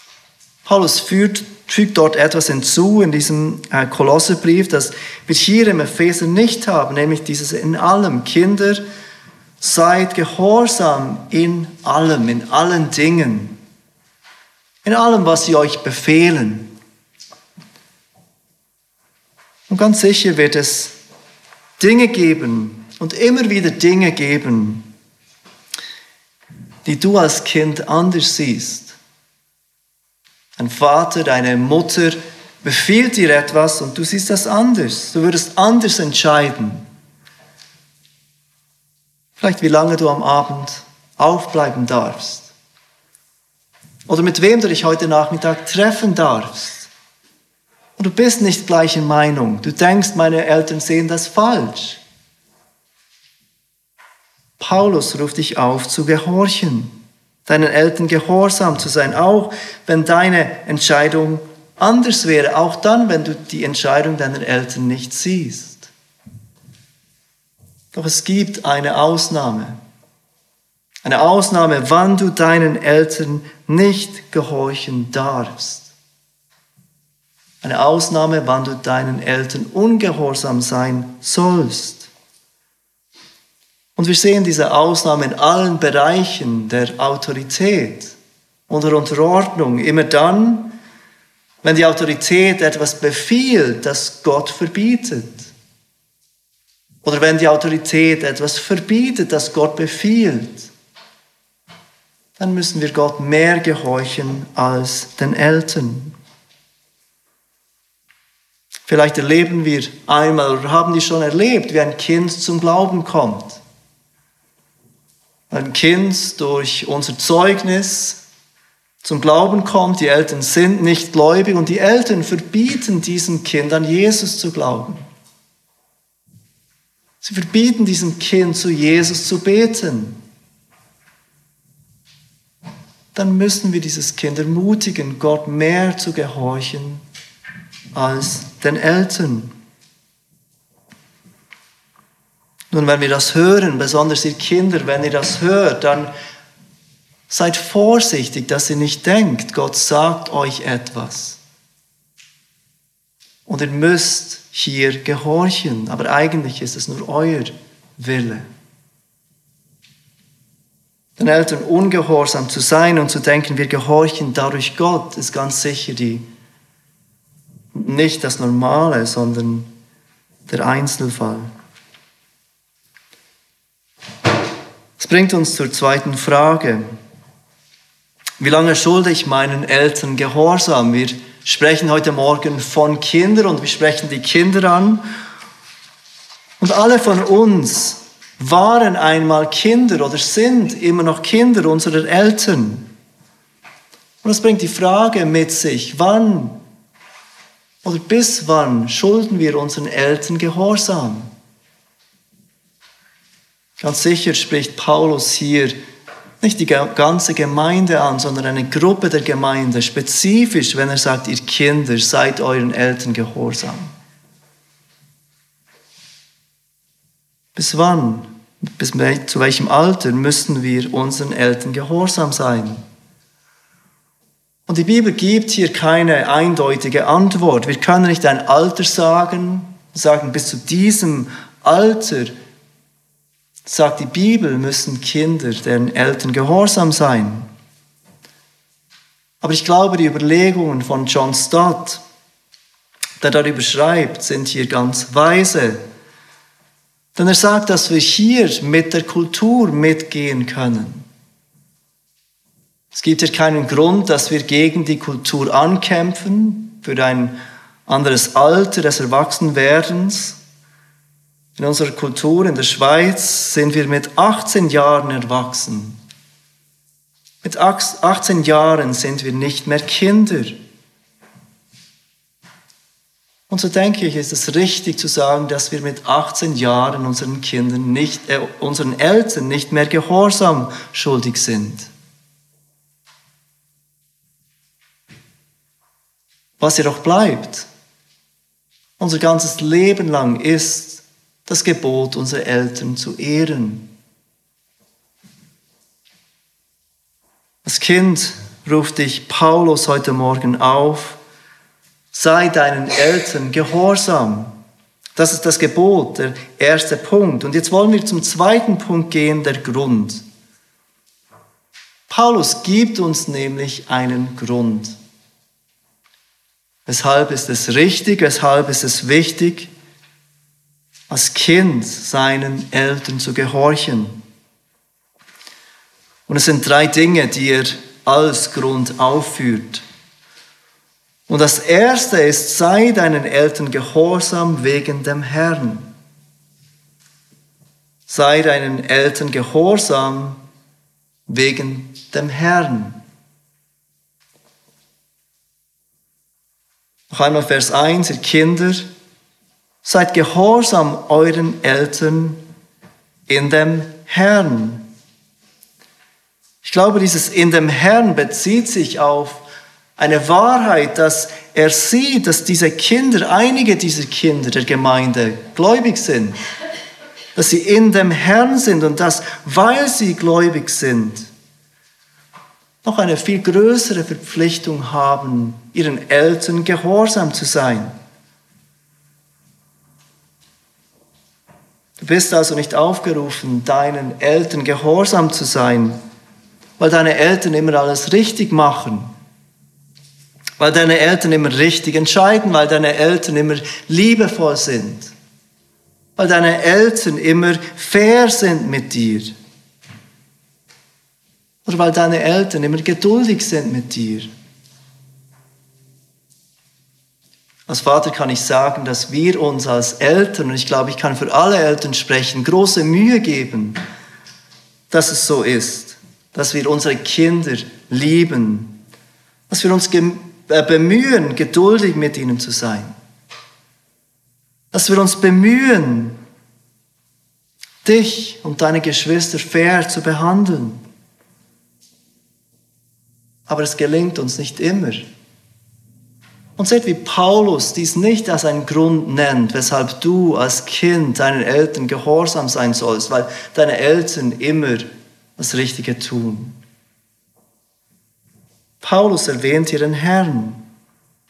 Paulus führt, fügt dort etwas hinzu in diesem äh, Kolosserbrief, das wir hier im Epheser nicht haben, nämlich dieses in allem. Kinder, seid gehorsam in allem, in allen Dingen, in allem, was sie euch befehlen. Und ganz sicher wird es Dinge geben und immer wieder Dinge geben, die du als Kind anders siehst. Ein Vater, deine Mutter befiehlt dir etwas und du siehst das anders. Du würdest anders entscheiden. Vielleicht wie lange du am Abend aufbleiben darfst. Oder mit wem du dich heute Nachmittag treffen darfst. Und du bist nicht gleicher Meinung. Du denkst, meine Eltern sehen das falsch. Paulus ruft dich auf zu gehorchen, deinen Eltern gehorsam zu sein, auch wenn deine Entscheidung anders wäre, auch dann, wenn du die Entscheidung deiner Eltern nicht siehst. Doch es gibt eine Ausnahme. Eine Ausnahme, wann du deinen Eltern nicht gehorchen darfst. Eine Ausnahme, wann du deinen Eltern ungehorsam sein sollst. Und wir sehen diese Ausnahme in allen Bereichen der Autorität und der Unterordnung. Immer dann, wenn die Autorität etwas befiehlt, das Gott verbietet. Oder wenn die Autorität etwas verbietet, das Gott befiehlt. Dann müssen wir Gott mehr gehorchen als den Eltern. Vielleicht erleben wir einmal oder haben die schon erlebt, wie ein Kind zum Glauben kommt. Ein Kind durch unser Zeugnis zum Glauben kommt, die Eltern sind nicht gläubig und die Eltern verbieten diesem Kind an Jesus zu glauben. Sie verbieten diesem Kind zu Jesus zu beten. Dann müssen wir dieses Kind ermutigen, Gott mehr zu gehorchen als den Eltern. Nun, wenn wir das hören, besonders ihr Kinder, wenn ihr das hört, dann seid vorsichtig, dass ihr nicht denkt, Gott sagt euch etwas. Und ihr müsst hier gehorchen, aber eigentlich ist es nur euer Wille. Den Eltern ungehorsam zu sein und zu denken, wir gehorchen dadurch Gott, ist ganz sicher die nicht das Normale, sondern der Einzelfall. Das bringt uns zur zweiten Frage. Wie lange schulde ich meinen Eltern Gehorsam? Wir sprechen heute Morgen von Kindern und wir sprechen die Kinder an. Und alle von uns waren einmal Kinder oder sind immer noch Kinder unserer Eltern. Und das bringt die Frage mit sich, wann oder bis wann schulden wir unseren Eltern Gehorsam? Ganz sicher spricht Paulus hier nicht die ganze Gemeinde an, sondern eine Gruppe der Gemeinde, spezifisch, wenn er sagt, ihr Kinder, seid euren Eltern gehorsam. Bis wann, bis zu welchem Alter müssen wir unseren Eltern gehorsam sein? Und die Bibel gibt hier keine eindeutige Antwort. Wir können nicht ein Alter sagen, sagen, bis zu diesem Alter, sagt die Bibel, müssen Kinder deren Eltern gehorsam sein. Aber ich glaube, die Überlegungen von John Stott, der darüber schreibt, sind hier ganz weise. Denn er sagt, dass wir hier mit der Kultur mitgehen können. Es gibt hier keinen Grund, dass wir gegen die Kultur ankämpfen, für ein anderes Alter des Erwachsenwerdens. In unserer Kultur in der Schweiz sind wir mit 18 Jahren erwachsen. Mit 18 Jahren sind wir nicht mehr Kinder. Und so denke ich, ist es richtig zu sagen, dass wir mit 18 Jahren unseren Kindern nicht, äh, unseren Eltern nicht mehr Gehorsam schuldig sind. Was jedoch bleibt, unser ganzes Leben lang ist das Gebot unserer Eltern zu ehren. Als Kind ruft dich Paulus heute Morgen auf, sei deinen Eltern gehorsam. Das ist das Gebot, der erste Punkt. Und jetzt wollen wir zum zweiten Punkt gehen, der Grund. Paulus gibt uns nämlich einen Grund. Weshalb ist es richtig, weshalb ist es wichtig, als Kind seinen Eltern zu gehorchen. Und es sind drei Dinge, die er als Grund aufführt. Und das erste ist, sei deinen Eltern gehorsam wegen dem Herrn. Sei deinen Eltern gehorsam wegen dem Herrn. Noch einmal Vers 1, ihr Kinder, seid gehorsam euren Eltern in dem Herrn. Ich glaube, dieses in dem Herrn bezieht sich auf eine Wahrheit, dass er sieht, dass diese Kinder, einige dieser Kinder der Gemeinde gläubig sind, dass sie in dem Herrn sind und dass, weil sie gläubig sind, noch eine viel größere Verpflichtung haben, ihren Eltern gehorsam zu sein. Du bist also nicht aufgerufen, deinen Eltern gehorsam zu sein, weil deine Eltern immer alles richtig machen, weil deine Eltern immer richtig entscheiden, weil deine Eltern immer liebevoll sind, weil deine Eltern immer fair sind mit dir oder weil deine Eltern immer geduldig sind mit dir. Als Vater kann ich sagen, dass wir uns als Eltern, und ich glaube, ich kann für alle Eltern sprechen, große Mühe geben, dass es so ist, dass wir unsere Kinder lieben, dass wir uns äh, bemühen, geduldig mit ihnen zu sein, dass wir uns bemühen, dich und deine Geschwister fair zu behandeln. Aber es gelingt uns nicht immer. Und seht, wie Paulus dies nicht als einen Grund nennt, weshalb du als Kind deinen Eltern gehorsam sein sollst, weil deine Eltern immer das Richtige tun. Paulus erwähnt hier den Herrn,